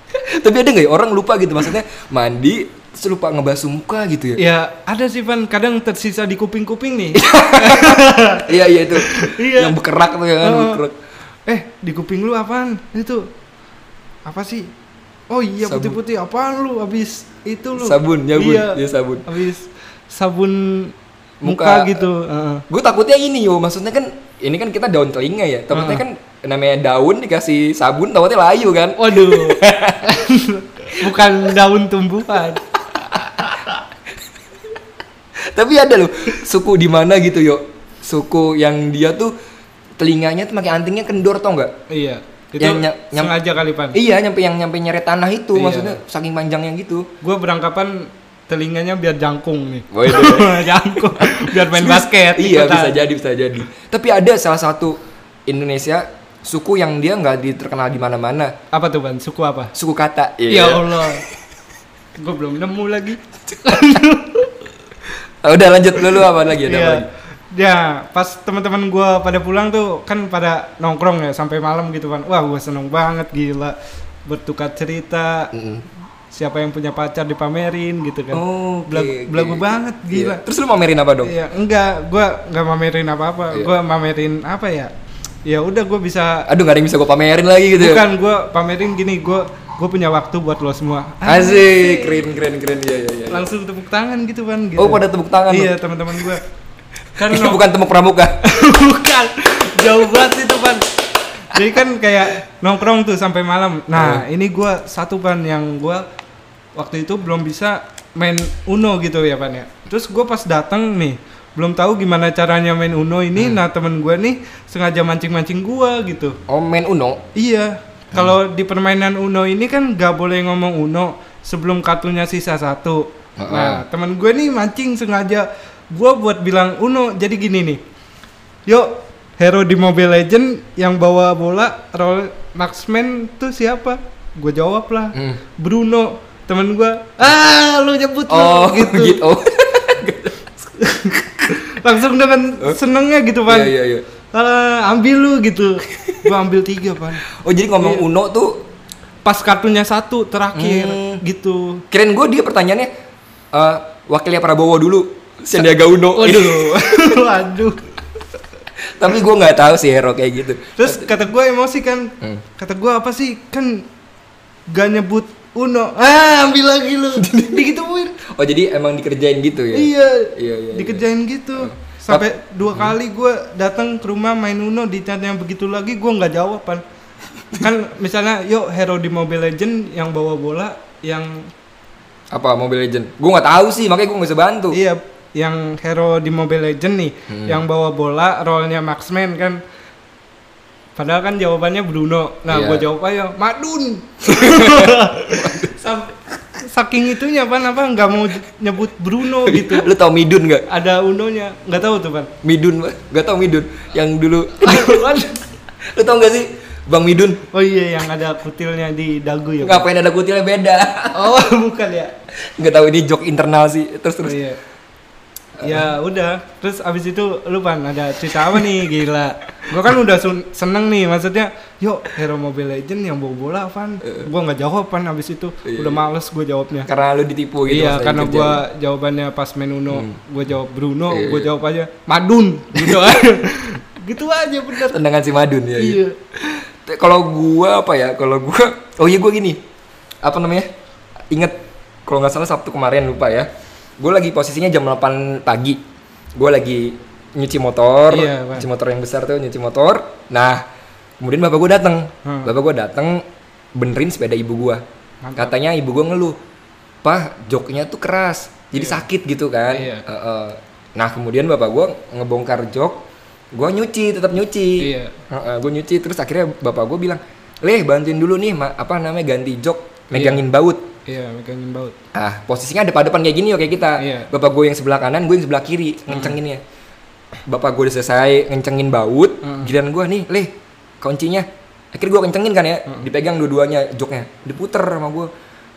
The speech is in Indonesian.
Tapi ada nggak ya orang lupa gitu maksudnya mandi terus lupa ngebasuh muka gitu ya? Ya ada sih Van, kadang tersisa di kuping-kuping nih. Iya iya itu. Iya. Yang berkerak tuh ya kan Oh. berkerak. eh di kuping lu apaan? Itu apa sih? Oh iya Sabun. putih-putih apaan lu abis itu lu? Sabun, nyabun, Iya. ya sabun. Abis sabun muka, Muka. gitu. Heeh. Gue takutnya ini yo, maksudnya kan ini kan kita daun telinga ya. Takutnya Ah. kan namanya daun dikasih sabun takutnya layu kan. Waduh. Bukan daun tumbuhan. Tapi ada loh suku di mana gitu yo. Suku yang dia tuh telinganya tuh pakai antingnya kendor tau nggak? Iya. Itu Yang ny- nyam- sengaja kali Pan. Iya, nyampe yang nyampe nyeret tanah itu Iya. maksudnya saking panjangnya gitu. Gue berangkapan telinganya biar jangkung nih. Waduh. jangkung biar main basket. iya ikutan. bisa jadi bisa jadi. Tapi ada salah satu Indonesia suku yang dia nggak diterkenal di mana-mana. Apa tuh Pan? Suku apa? Suku kata. Iya. Ya Allah. Gue belum nemu lagi. Ah, udah lanjut dulu apa lagi ada apa Iya. lagi? Ya, pas teman-teman gua pada pulang tuh kan pada nongkrong ya sampai malam gitu kan. Wah, gua seneng banget gila. Bertukar cerita. Mm-mm. Siapa yang punya pacar dipamerin gitu kan. Oh, oke, Belagu- oke. belagu banget gila. Iya. Terus lu mamerin apa dong? Iya, enggak, gua enggak mamerin apa-apa. Iya. Gua mamerin apa ya? Ya udah gua bisa Aduh, gak ada yang bisa gue pamerin lagi gitu. ya. bukan gua pamerin gini, gua gua punya waktu buat lo semua. Asik, keren keren keren ya ya ya. Langsung tepuk tangan gitu kan gitu. Oh, pada tepuk tangan. Iya, teman-teman gua. Kan Ini nong- bukan temu pramuka. bukan jauh banget itu pan jadi kan kayak nongkrong tuh sampai malam nah ini gua satu pan yang gua waktu itu belum bisa main uno gitu ya pan ya terus gua pas datang nih belum tahu gimana caranya main uno ini nah temen gua nih sengaja mancing mancing gua gitu Oh, main Uno. iya Hmm. kalau di permainan uno ini kan gak boleh ngomong uno sebelum kartunya sisa satu Heeh. nah temen gue nih mancing sengaja gua buat bilang uno jadi gini nih Yuk, hero di Mobile Legend yang bawa bola role marksman tuh siapa? Gue jawab lah. Hmm. Bruno, temen gua. Ah, lu nyebut lu." Oh, gitu. gitu. Oh. Langsung dengan senengnya gitu, Pan. Iya iya iya. "Ah, ambil lu gitu. Gua ambil tiga, Pan. Oh, jadi Iya. ngomong Uno tuh Pas kartunya satu terakhir Hmm. gitu. keren gue dia pertanyaannya eh, wakilnya Prabowo dulu Sandiaga Uno. Gitu. Waduh. Waduh. Tapi gue nggak tahu sih hero kayak gitu. Terus kata gue emosi kan. Hmm. Kata gue apa sih? Kan gak nyebut Uno. Ah, ambil lagi lu. Digituin. Oh, jadi emang dikerjain gitu ya? Iya, Iya, iya, Hmm. dikerjain gitu. Sampai dua kali gue datang ke rumah main Uno ditanya begitu lagi gue nggak jawab Pan. kan misalnya yuk hero di Mobile Legend yang bawa bola yang Apa Mobile Legend? Gue nggak tahu sih, makanya gue nggak bisa bantu. iya yang hero di Mobile Legend nih yang bawa bola role-nya Maxman kan padahal kan jawabannya Bruno nah Iya. gue jawab aja Madun Sam- saking itunya pan apa nggak mau nyebut Bruno gitu Lu tau Midun nggak? ada Unonya nggak tahu tuh pan Midun, Pak. nggak tau Midun. Yang dulu, lu tau nggak sih, Bang Midun? Oh iya yang ada kutilnya di dagu ya. Pak? Ngapain ada kutilnya beda? Oh bukan ya. Nggak tahu ini joke internal sih. Terus Oh, terus. Ah. iya. Ya udah, terus abis itu lu pan ada cerita apa nih gila? Gua kan udah sun- seneng nih maksudnya, yuk hero Mobile Legend yang bawa bola pan. Eh. Gua nggak jawab pan abis itu, udah males gue jawabnya. Karena lu ditipu Iya. gitu. iya pas lagi karena kerja. Hmm. gua jawabannya pas main Uno, gua jawab Bruno, Iya, gua iya. jawab aja Madun gitu aja. gitu aja bener. tendangan si Madun ya. Iya. Te- Kalau gua apa ya? Kalau gua oh iya gua gini. Apa namanya? Ingat kalau nggak salah Sabtu kemarin lupa ya. Gua lagi posisinya jam 8 pagi. Gua lagi nyuci motor, Iya, Pak. nyuci motor yang besar tuh nyuci motor. Nah, kemudian bapak gua datang. Hmm. Bapak gua datang benerin sepeda ibu gua. Mantap. Katanya ibu gua ngeluh, "Pak, joknya tuh keras." Jadi sakit gitu kan. Iya. Heeh. Nah, kemudian bapak gua ngebongkar jok, gua nyuci, tetap nyuci. Iya. gue nyuci terus akhirnya bapak gue bilang, leh bantuin dulu nih ma- apa namanya ganti jok, megangin baut. Iya megangin baut. Ah posisinya depan depan kayak gini ya kayak kita. Iya. Bapak gue yang sebelah kanan, gue yang sebelah kiri ngencenginnya. Bapak gue udah selesai ngencengin baut, giliran gue nih leh kuncinya. Akhirnya gue kencengin kan ya, dipegang dua-duanya joknya, diputer sama gue.